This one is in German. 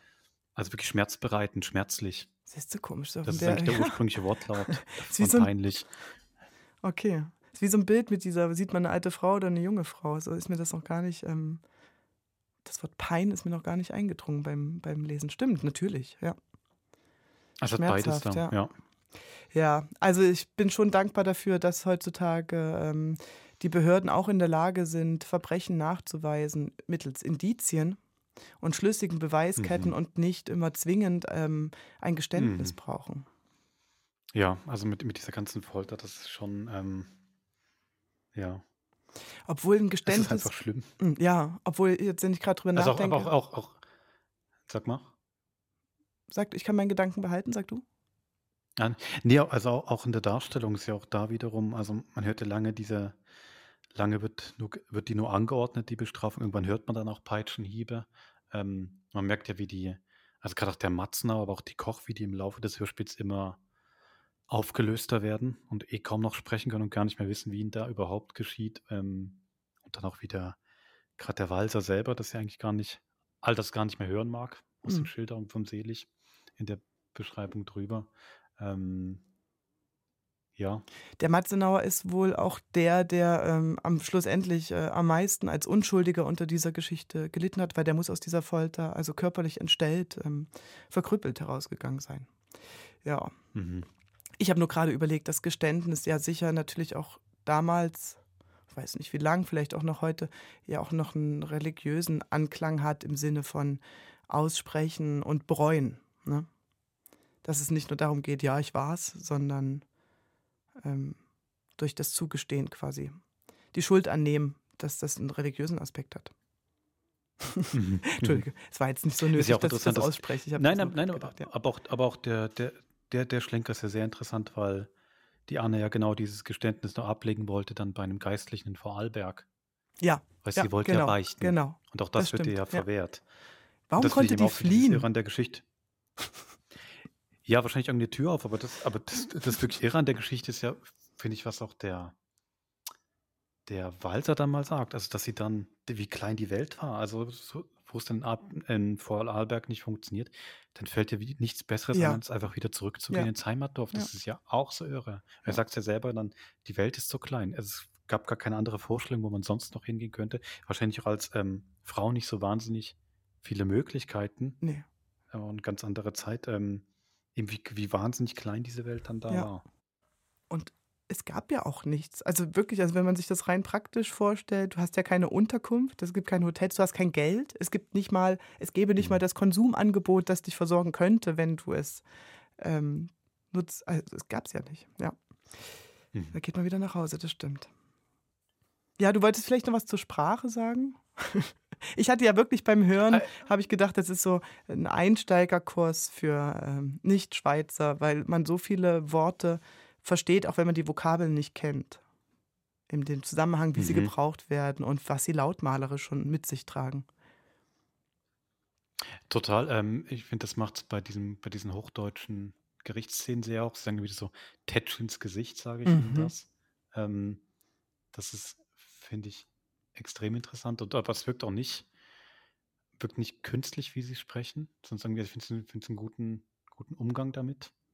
also wirklich schmerzbereitend, schmerzlich. Das ist so komisch. So das ist der, eigentlich der ursprüngliche Wortlaut von so ein, peinlich. Okay. Das ist wie so ein Bild mit dieser, sieht man eine alte Frau oder eine junge Frau. So ist mir das noch gar nicht, ähm, das Wort Pein ist mir noch gar nicht eingedrungen beim, beim Lesen. Stimmt, natürlich, ja. Also beides da, ja. ja. Ja, also ich bin schon dankbar dafür, dass heutzutage ähm, die Behörden auch in der Lage sind, Verbrechen nachzuweisen mittels Indizien und schlüssigen Beweisketten mhm. und nicht immer zwingend ähm, ein Geständnis mhm. brauchen. Ja, also mit, mit dieser ganzen Folter, das ist schon, ähm, ja. Obwohl ein Geständnis. Das ist einfach schlimm. Hm, ja, obwohl, jetzt, wenn ich gerade drüber also nachdenke. Aber auch, auch, auch, sag mal. Sag, ich kann meinen Gedanken behalten, sag du? Ja, nee, also auch in der Darstellung ist ja auch da wiederum, also man hörte lange diese, lange wird, nur, wird die nur angeordnet, die Bestrafung. Irgendwann hört man dann auch Peitschenhiebe. Ähm, man merkt ja, wie die, also gerade auch der Matznau, aber auch die Koch, wie die im Laufe des Hörspiels immer aufgelöster werden und eh kaum noch sprechen können und gar nicht mehr wissen, wie ihnen da überhaupt geschieht. Ähm, und dann auch wieder gerade der Walser selber, das ja eigentlich gar nicht, all das gar nicht mehr hören mag, aus mhm. den Schilderungen vom Selig in der Beschreibung drüber. Ähm, ja. Der Matzenauer ist wohl auch der, der ähm, am schlussendlich äh, am meisten als Unschuldiger unter dieser Geschichte gelitten hat, weil der muss aus dieser Folter, also körperlich entstellt, ähm, verkrüppelt herausgegangen sein. Ja. Mhm. Ich habe nur gerade überlegt, das Geständnis ja sicher natürlich auch damals, ich weiß nicht wie lang, vielleicht auch noch heute, ja auch noch einen religiösen Anklang hat im Sinne von Aussprechen und Bereuen. Ne? Dass es nicht nur darum geht, ja, ich war's, sondern ähm, durch das Zugestehen quasi. Die Schuld annehmen, dass das einen religiösen Aspekt hat. Mhm. Entschuldige, es war jetzt nicht so nötig, ja dass ich das ausspreche. Ich Nein, nein, nein, gedacht, ja. aber auch, aber auch der, der, der, der Schlenker ist ja sehr interessant, weil die Anne ja genau dieses Geständnis noch ablegen wollte, dann bei einem Geistlichen in Vorarlberg. Ja, Weil ja, sie wollte genau, ja beichten. genau. Und auch das, Das wird ihr stimmt, ja ja. verwehrt. Warum konnte die fliehen? An der Geschichte. Ja, wahrscheinlich irgendeine Tür auf, aber das, aber das, das wirklich Irre an der Geschichte ist ja, finde ich, was auch der, der Walser dann mal sagt. Also, dass sie dann, wie klein die Welt war. Also, so, wo es dann ab, in Vorarlberg nicht funktioniert, dann fällt dir nichts Besseres Ja. an, als einfach wieder zurückzugehen Ja. ins Heimatdorf. Das Ja. ist ja auch so irre. Er sagt ja selber dann, die Welt ist so klein. Es gab gar keine andere Vorstellung, wo man sonst noch hingehen könnte. Wahrscheinlich auch als ähm, Frau nicht so wahnsinnig viele Möglichkeiten. Nee. Und ganz andere Zeit. Ähm, eben wie, wie wahnsinnig klein diese Welt dann da Ja. war. Und es gab ja auch nichts. Also wirklich, also wenn man sich das rein praktisch vorstellt, du hast ja keine Unterkunft, es gibt kein Hotel, du hast kein Geld, es gibt nicht mal, es gäbe nicht mal das Konsumangebot, das dich versorgen könnte, wenn du es ähm, nutzt. Also es gab es ja nicht, ja. Mhm. Da geht man wieder nach Hause, das stimmt. Ja, du wolltest vielleicht noch was zur Sprache sagen? Ich hatte ja wirklich beim Hören, Äh. habe ich gedacht, das ist so ein Einsteigerkurs für ähm, Nicht-Schweizer, weil man so viele Worte versteht, auch wenn man die Vokabeln nicht kennt. In dem Zusammenhang, wie sie Mhm. gebraucht werden und was sie lautmalerisch schon mit sich tragen. Total. Ähm, ich finde, das macht bei, diesem, bei diesen hochdeutschen Gerichtsszenen sehr auch, sagen wieder so Tätsch ins Gesicht, sage ich Ihnen Mhm. das. Ähm, das ist, finde ich, extrem interessant. Und aber es wirkt auch nicht, wirkt nicht künstlich, wie sie sprechen, sondern sagen wir, ich finde es einen guten, guten Umgang damit.